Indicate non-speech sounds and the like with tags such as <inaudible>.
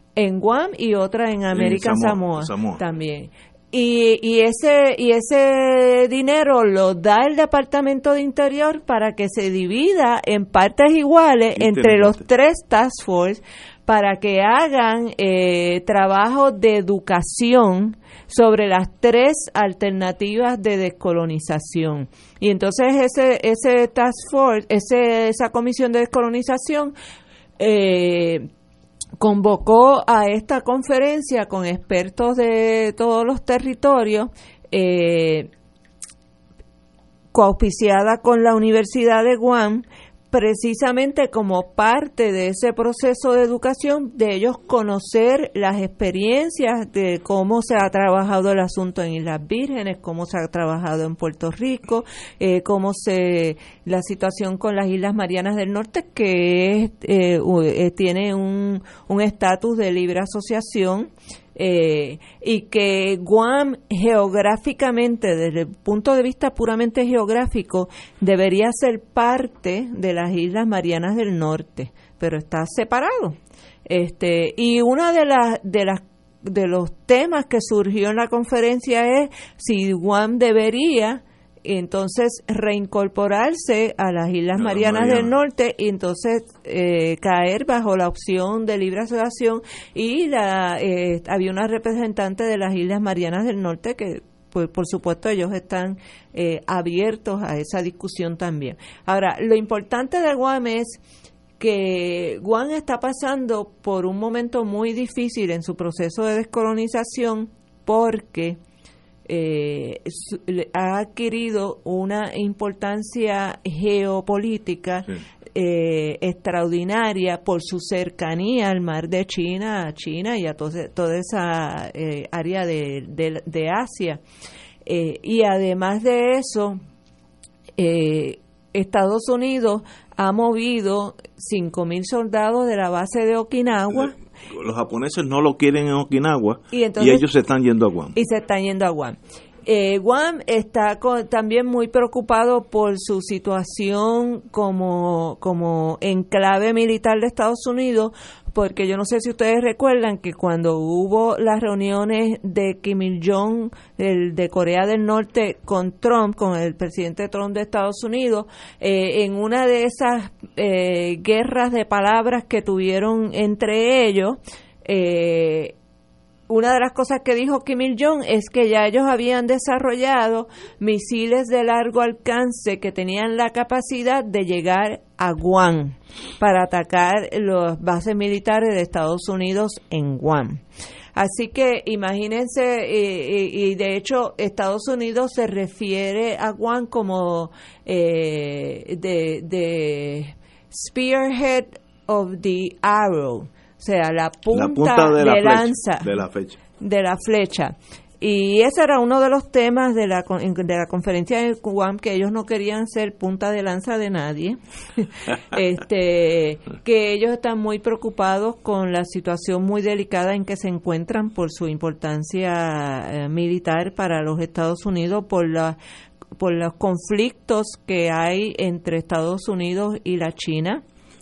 En Guam y otra en América Samoa, también. Y, y, ese y ese dinero lo da el Departamento de Interior para que se divida en partes iguales entre los tres task force para que hagan eh, trabajo de educación sobre las tres alternativas de descolonización. Y entonces ese, ese task force, ese, esa comisión de descolonización, eh, convocó a esta conferencia con expertos de todos los territorios, eh, coauspiciada con la Universidad de Guam, precisamente como parte de ese proceso de educación, de ellos conocer las experiencias de cómo se ha trabajado el asunto en Islas Vírgenes, cómo se ha trabajado en Puerto Rico, eh, cómo se la situación con las Islas Marianas del Norte, que eh, eh, tiene un estatus de libre asociación eh, y que Guam geográficamente, desde el punto de vista puramente geográfico, debería ser parte de las Islas Marianas del Norte, pero está separado. Este, y una de las de las de los temas que surgió en la conferencia es si Guam debería entonces reincorporarse a las Islas Marianas del Norte y entonces eh, caer bajo la opción de libre asociación y la eh, había una representante de las Islas Marianas del Norte que pues por supuesto ellos están eh, abiertos a esa discusión también. Ahora, lo importante de Guam es que Guam está pasando por un momento muy difícil en su proceso de descolonización porque eh, ha adquirido una importancia geopolítica eh, extraordinaria por su cercanía al mar de China, a China y a toda esa eh, área de, de, Asia. Eh, y además de eso, Estados Unidos ha movido 5.000 soldados de la base de Okinawa los japoneses no lo quieren en Okinawa y, ellos se están yendo a Guam. Y se están yendo a Guam. Eh, Guam está también muy preocupado por su situación como, como enclave militar de Estados Unidos, porque yo no sé si ustedes recuerdan que cuando hubo las reuniones de Kim Il-jong de Corea del Norte con Trump, con el presidente Trump de Estados Unidos, eh, en una de esas eh, guerras de palabras que tuvieron entre ellos, eh, una de las cosas que dijo Kim Il-jong es que ya ellos habían desarrollado misiles de largo alcance que tenían la capacidad de llegar a Guam para atacar las bases militares de Estados Unidos en Guam. Así que imagínense, y, de hecho Estados Unidos se refiere a Guam como eh, de spearhead of the arrow, sea, la punta, de, la lanza de la, fecha. de la flecha. Y ese era uno de los temas de la, de la conferencia de Guam, que ellos no querían ser punta de lanza de nadie, <laughs> este, que ellos están muy preocupados con la situación muy delicada en que se encuentran por su importancia eh, militar para los Estados Unidos, por la por los conflictos que hay entre Estados Unidos y la China